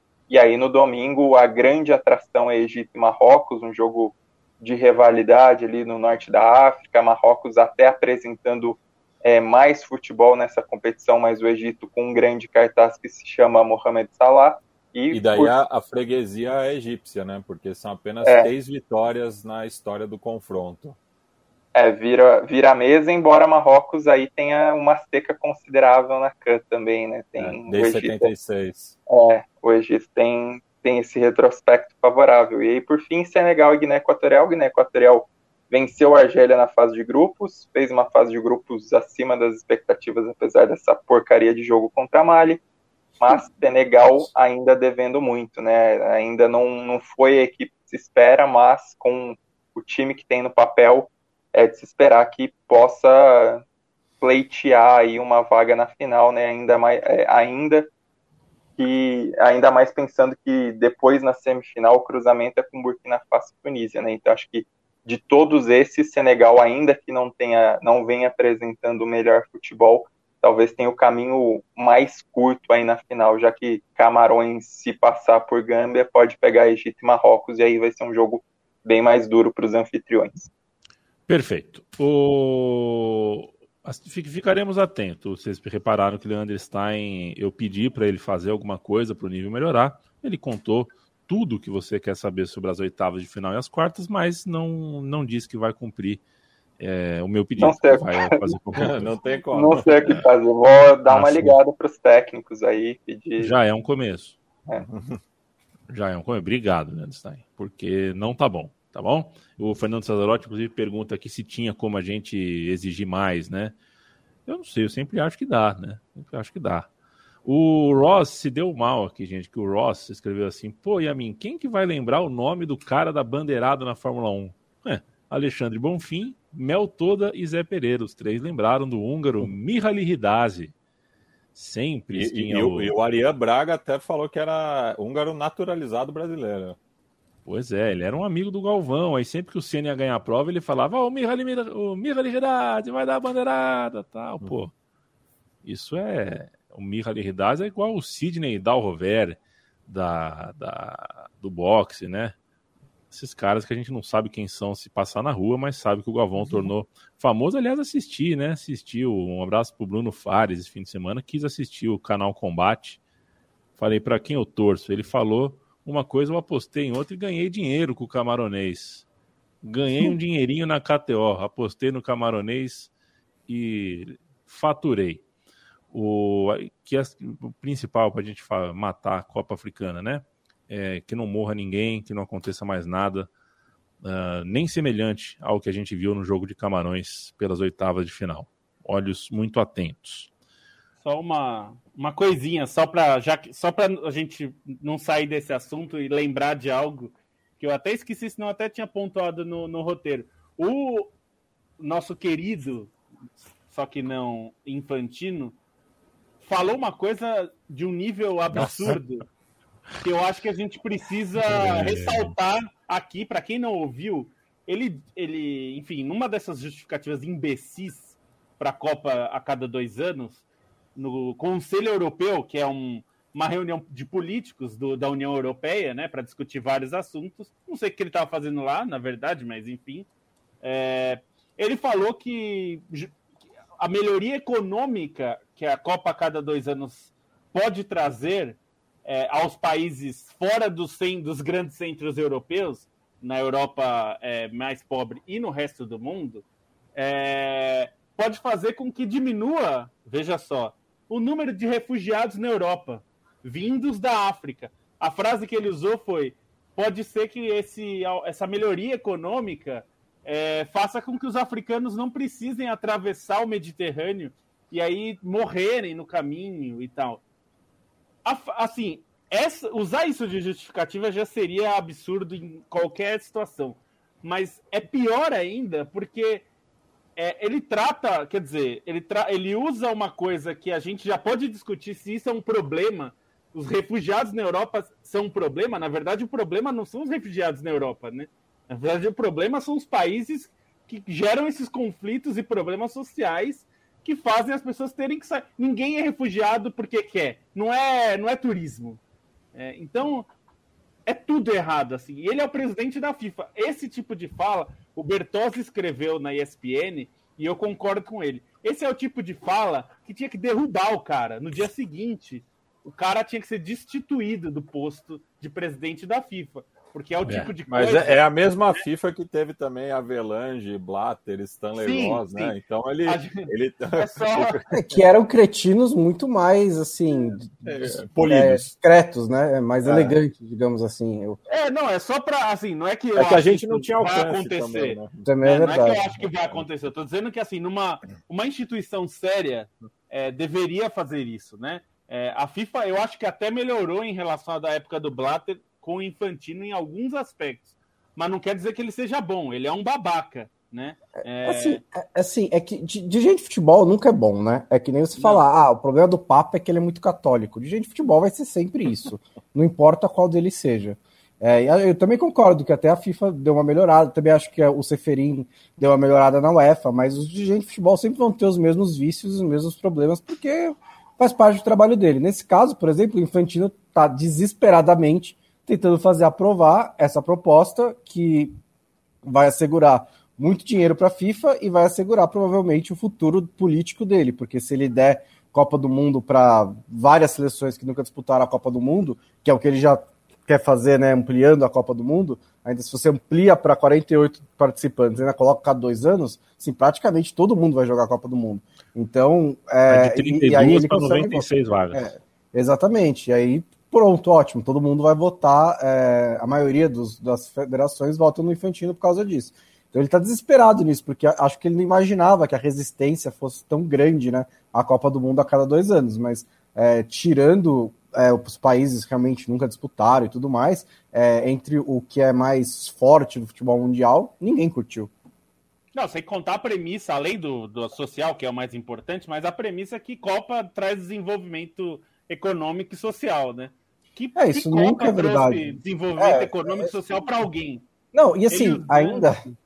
e aí no domingo a grande atração é Egito e Marrocos, um jogo de rivalidade ali no norte da África, Marrocos até apresentando é, mais futebol nessa competição, mas o Egito com um grande cartaz que se chama Mohamed Salah. E, e daí por... a, a, freguesia é egípcia, né? Porque são apenas é. três vitórias na história do confronto. É, vira, vira a mesa, embora Marrocos aí tenha uma seca considerável na CAN também, né? Tem é, desde 76. É, o Egito tem, tem esse retrospecto favorável. E aí, por fim, Senegal e Guiné Equatorial. Guiné Equatorial venceu a Argélia na fase de grupos, fez uma fase de grupos acima das expectativas, apesar dessa porcaria de jogo contra a Mali, mas Senegal ainda devendo muito, né? Ainda não, não foi a equipe que se espera, mas com o time que tem no papel, é de se esperar que possa pleitear aí uma vaga na final, né? Ainda mais, é, ainda que ainda mais pensando que depois na semifinal o cruzamento é com Burkina Faso e Tunísia, né? Então acho que de todos esses, Senegal, ainda que não tenha, não venha apresentando o melhor futebol, talvez tenha o caminho mais curto aí na final, já que Camarões, se passar por Gâmbia, pode pegar Egito e Marrocos, e aí vai ser um jogo bem mais duro para os anfitriões. Perfeito. O... Ficaremos atentos. Vocês repararam que o Leandro Stein, eu pedi para ele fazer alguma coisa para o nível melhorar. Ele contou tudo que você quer saber sobre as oitavas de final e as quartas, mas não, não diz que vai cumprir é, o meu pedido. Não sei, vai fazer não tem como. Não sei o que fazer. Vou dar uma ligada para os técnicos aí. Pedir... Já é um começo. É. Já é um começo. Obrigado, Leandro Stein, porque não tá bom, tá bom? O Fernando Cesarotti, inclusive, pergunta aqui se tinha como a gente exigir mais, né? Eu não sei, eu sempre acho que dá, né? Sempre acho que dá. O Ross se deu mal aqui, gente, que o Ross escreveu assim: pô, Yamin, quem que vai lembrar o nome do cara da bandeirada na Fórmula 1? É, Alexandre Bonfim, Mel Toda e Zé Pereira. Os três lembraram do húngaro Mihaly Ridazzi. Sempre e, e, o... e o Arian Braga até falou que era húngaro naturalizado brasileiro. Pois é, ele era um amigo do Galvão. Aí sempre que o Senna ia ganhar a prova, ele falava: Ó, oh, o Mihaly, o Mihaly vai dar a bandeirada tal. Pô, isso é, o Mihaly Ridaz é igual o Sidney Dalrover da, da, do boxe, né? Esses caras que a gente não sabe quem são se passar na rua, mas sabe que o Galvão uhum. tornou famoso. Aliás, assisti, né? Assistiu. Um abraço pro Bruno Fares esse fim de semana. Quis assistir o canal Combate. Falei para quem eu torço. Ele falou uma coisa, eu apostei em outra e ganhei dinheiro com o camaronês. Ganhei um dinheirinho na KTO. Apostei no camaronês e faturei o que é o principal para a gente matar a Copa Africana, né? É, que não morra ninguém, que não aconteça mais nada, uh, nem semelhante ao que a gente viu no jogo de Camarões pelas oitavas de final. Olhos muito atentos. Só uma, uma coisinha, só para já só para a gente não sair desse assunto e lembrar de algo que eu até esqueci, senão até tinha pontuado no, no roteiro. O nosso querido, só que não infantino, falou uma coisa de um nível absurdo Nossa. que eu acho que a gente precisa é. ressaltar aqui para quem não ouviu. Ele, ele, enfim, numa dessas justificativas imbecis para a Copa a cada dois anos, no Conselho Europeu, que é um, uma reunião de políticos do, da União Europeia, né, para discutir vários assuntos. Não sei o que ele estava fazendo lá, na verdade, mas enfim. É, ele falou que a melhoria econômica que a Copa a cada dois anos pode trazer é, aos países fora dos, dos, grandes centros europeus, na Europa é, mais pobre e no resto do mundo, é, pode fazer com que diminua, veja só, o número de refugiados na Europa, vindos da África. A frase que ele usou foi: pode ser que esse, essa melhoria econômica é, faça com que os africanos não precisem atravessar o Mediterrâneo e aí morrerem no caminho e tal. Assim, essa, usar isso de justificativa já seria absurdo em qualquer situação. Mas é pior ainda porque é, ele trata, quer dizer, ele, ele usa uma coisa que a gente já pode discutir se isso é um problema. Os refugiados na Europa são um problema. Na verdade, o problema não são os refugiados na Europa, né? Na verdade, o problema são os países que geram esses conflitos e problemas sociais que fazem as pessoas terem que sair. Ninguém é refugiado porque quer. Não é, não é turismo. É, então, é tudo errado, assim. Ele é o presidente da FIFA. Esse tipo de fala, o Bertozzi escreveu na ESPN e eu concordo com ele. Esse é o tipo de fala que tinha que derrubar o cara. No dia seguinte, o cara tinha que ser destituído do posto de presidente da FIFA. Porque é o é. tipo de Mas coisa... é, a mesma FIFA que teve também Avelange, Blatter, Stanley sim, Ross, né? Então ele. Gente... ele... É só... é que eram cretinos muito mais, assim. É, polidos. É, né? Mais é. elegantes, digamos assim. Eu... É, não, é só para Assim, não é que. é que a gente não tinha alcance vai acontecer. Também, né? também é, verdade. Não é que eu acho que vai acontecer. Eu tô dizendo que, assim, numa uma instituição séria deveria fazer isso, né? a FIFA, eu acho que até melhorou em relação à da época do Blatter com o Infantino em alguns aspectos. Mas não quer dizer que ele seja bom, ele é um babaca, né? É... Assim, é, assim, é que de, de gente de futebol nunca é bom, né? É que nem você falar, ah, o problema do Papa é que ele é muito católico. De gente de futebol vai ser sempre isso, não importa qual dele seja. É, eu também concordo que até a FIFA deu uma melhorada, também acho que o Seferin deu uma melhorada na UEFA, mas os dirigentes de futebol sempre vão ter os mesmos vícios, os mesmos problemas, porque faz parte do trabalho dele. Nesse caso, por exemplo, o Infantino está desesperadamente tentando fazer aprovar essa proposta que vai assegurar muito dinheiro para a FIFA e vai assegurar provavelmente o futuro político dele, porque se ele der Copa do Mundo para várias seleções que nunca disputaram a Copa do Mundo, que é o que ele já quer fazer, né, ampliando a Copa do Mundo, ainda se você amplia para 48 participantes, ainda coloca cada dois anos, sim, praticamente todo mundo vai jogar a Copa do Mundo. Então, é, de 32 e, e aí ele para 96 vagas. É, exatamente. E aí pronto, ótimo, todo mundo vai votar, é, a maioria dos, das federações votam no Infantino por causa disso. Então ele está desesperado nisso, porque acho que ele não imaginava que a resistência fosse tão grande, né, à Copa do Mundo a cada dois anos, mas é, tirando é, os países realmente nunca disputaram e tudo mais, é, entre o que é mais forte do futebol mundial, ninguém curtiu. Não, sem contar a premissa, além do, do social, que é o mais importante, mas a premissa é que Copa traz desenvolvimento econômico e social, né? Que, é, isso que nunca é verdade. Desenvolvimento é, econômico e é, social para alguém. Não, e assim, Eles ainda,